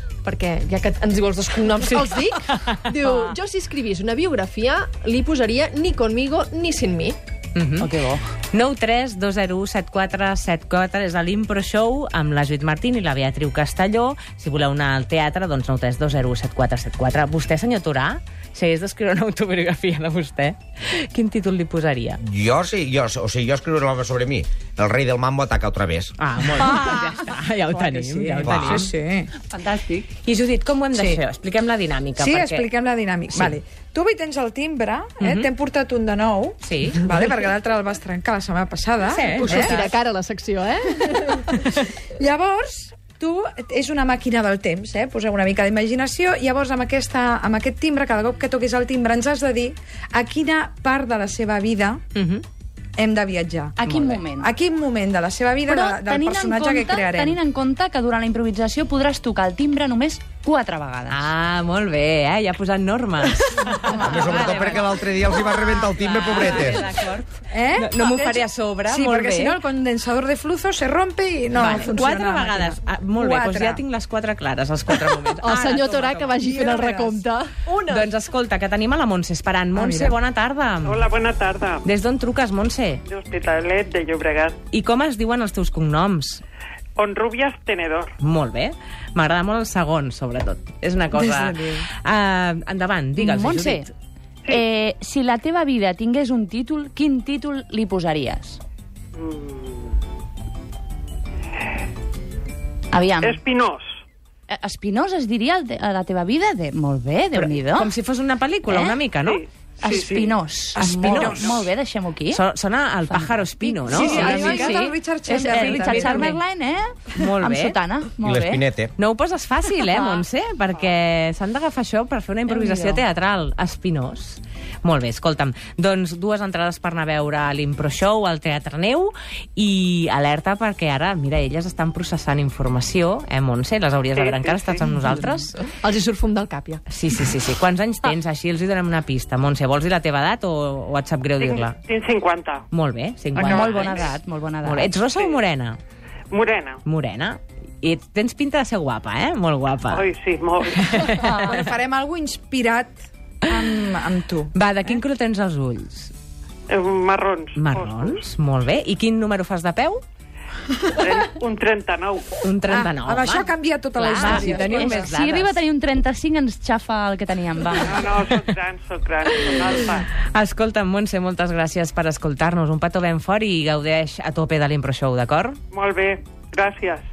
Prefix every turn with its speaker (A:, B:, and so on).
A: perquè ja que ens diu els dos cognoms, els dic, diu, jo si escrivís una biografia li posaria ni conmigo ni sin mi.
B: Mhm.
C: Oh, que bo.
B: 932017474 és a l'Impro Show amb la Judit Martín i la Beatriu Castelló. Si voleu anar al teatre, doncs 932017474. Vostè, senyor Torà, si hagués d'escriure una autobiografia de vostè, quin títol li posaria?
D: Jo sí, jo, o sigui, jo escriuré l'obra sobre mi. El rei del mambo ataca otra vez.
B: Ah, molt bé, ja està, ja ho
E: Clar que
B: tenim,
E: sí.
B: ja ho
D: Clar.
B: tenim.
E: Sí, sí.
C: Fantàstic.
B: I Judit, com ho hem de
E: Sí.
B: fer? Expliquem la dinàmica.
E: Sí,
B: perquè...
E: expliquem la dinàmica. Sí. Vale. Tu avui tens el timbre, eh?
B: Mhm.
E: Mm -hmm. t'hem portat un de nou,
B: Sí.
E: vale? perquè l'altre el vas trencar la setmana passada.
B: Sí,
A: Us
E: eh?
A: sortirà cara la secció, eh?
E: Llavors, tu és una màquina del temps, eh? Poseu una mica d'imaginació. Llavors, amb, aquesta, amb aquest timbre, cada cop que toquis el timbre, ens has de dir a quina part de la seva vida
B: Mhm.
E: hem de viatjar.
C: A quin moment?
E: A quin moment de la seva vida,
C: Però
E: de, del
C: tenint en,
E: personatge
C: compte,
E: que crearem.
C: tenint en compte que durant la improvisació podràs tocar el timbre només quatre vegades.
B: Ah, molt bé, eh? Ja ha posat normes. Ah,
D: Home, sobretot perquè l'altre dia els hi va rebentar el timbre, pobretes.
B: D'acord.
E: Eh?
B: No- no m'ho faré a sobre,
E: sí,
B: molt
E: perquè
B: bé.
E: si no el condensador de flujo se rompe i no
B: vale,
E: funciona.
B: quatre
E: la màquina.
B: vegades. Ah, molt bé, doncs
E: Quatre.
B: ja tinc les quatre clares, els quatre moments.
A: El senyor Torà que vagi
E: I
A: fent el
E: no veràs.
A: recompte.
B: Una. Doncs escolta, que tenim a la Montse esperant. Montse,
E: mira.
B: bona tarda.
F: Hola, bona tarda.
B: Des d'on truques, Montse?
F: D'Hospitalet de Llobregat.
B: I com es diuen els teus cognoms?
F: Onrubias Tenedor.
B: Molt bé. M'agrada molt el segon, sobretot. És una cosa...
E: Des de Déu.
B: Uh, endavant, digue'ls,
C: Montse,
B: Judit.
C: eh, si la teva vida tingués un títol, quin títol li posaries? Aviam. Es...
F: Espinós.
C: Espinós es diria el de, a la teva vida? De... Molt bé, déu nhi
B: Com si fos una pel·lícula,
C: Eh?
B: una mica, Ah, no?
F: Sí.
C: Espinós.
B: Espinós.
C: Molt, molt bé, deixem-ho aquí.
B: So, sona el pájaro espino, no?
E: Sí, sí,
B: Una
E: a mi
B: mica.
E: m'encanta el Richard
C: És,
E: Chamberlain.
C: eh,
E: també.
C: Richard Chamberlain, eh?
B: Molt
C: Amb
B: bé.
C: sotana.
D: I
C: Molt bé.
D: l'espinete.
B: No ho poses fàcil, eh, Montse? Perquè s'han d'agafar això per fer una improvisació
C: Déu-n'hi-do.
B: teatral. Espinós. Molt bé, escolta'm. Doncs dues entrades per anar a veure l'Impro Show al Teatre Neu i alerta perquè ara, mira, elles estan processant informació, eh, Montse? Les hauries de
F: Sí,
B: veure
F: sí,
B: encara, estàs
F: sí.
B: amb nosaltres?
A: Els hi surt fum del cap, ja.
B: Sí, sí, sí, sí. Quants anys tens? Així els hi donem una pista. Montse, vols dir la teva edat o, o et sap greu dir-la?
F: Tinc, tinc 50.
B: Molt bé, 50
C: Bueno, molt
B: anys.
C: bona edat, molt bona edat.
B: Molt bé. Ets rossa o morena?
F: Morena.
B: Morena. I tens pinta de ser guapa, eh? Molt guapa.
F: Ai, sí, molt.
E: Bueno, farem alguna inspirat amb, amb tu.
B: Va, de quin color tens els ulls?
F: Eh, Marrons.
B: Marrons, molt bé. I quin número fas de peu?
F: Ostres, Un 39.
B: Un 39.
E: Ah, amb això
B: va.
E: canvia tota la
B: Clar,
E: història.
B: si tenim
C: Eh,
B: més
C: Si arriba a
B: dades.
C: tenir un 35 ens xafa el que teníem, va.
F: No, no, sóc gran, sóc gran, sóc alfa.
B: Escolta, Montse, moltes gràcies per escoltar-nos. Un petó ben fort i gaudeix a tope de l'Impro Show, d'acord?
F: Molt bé, gràcies.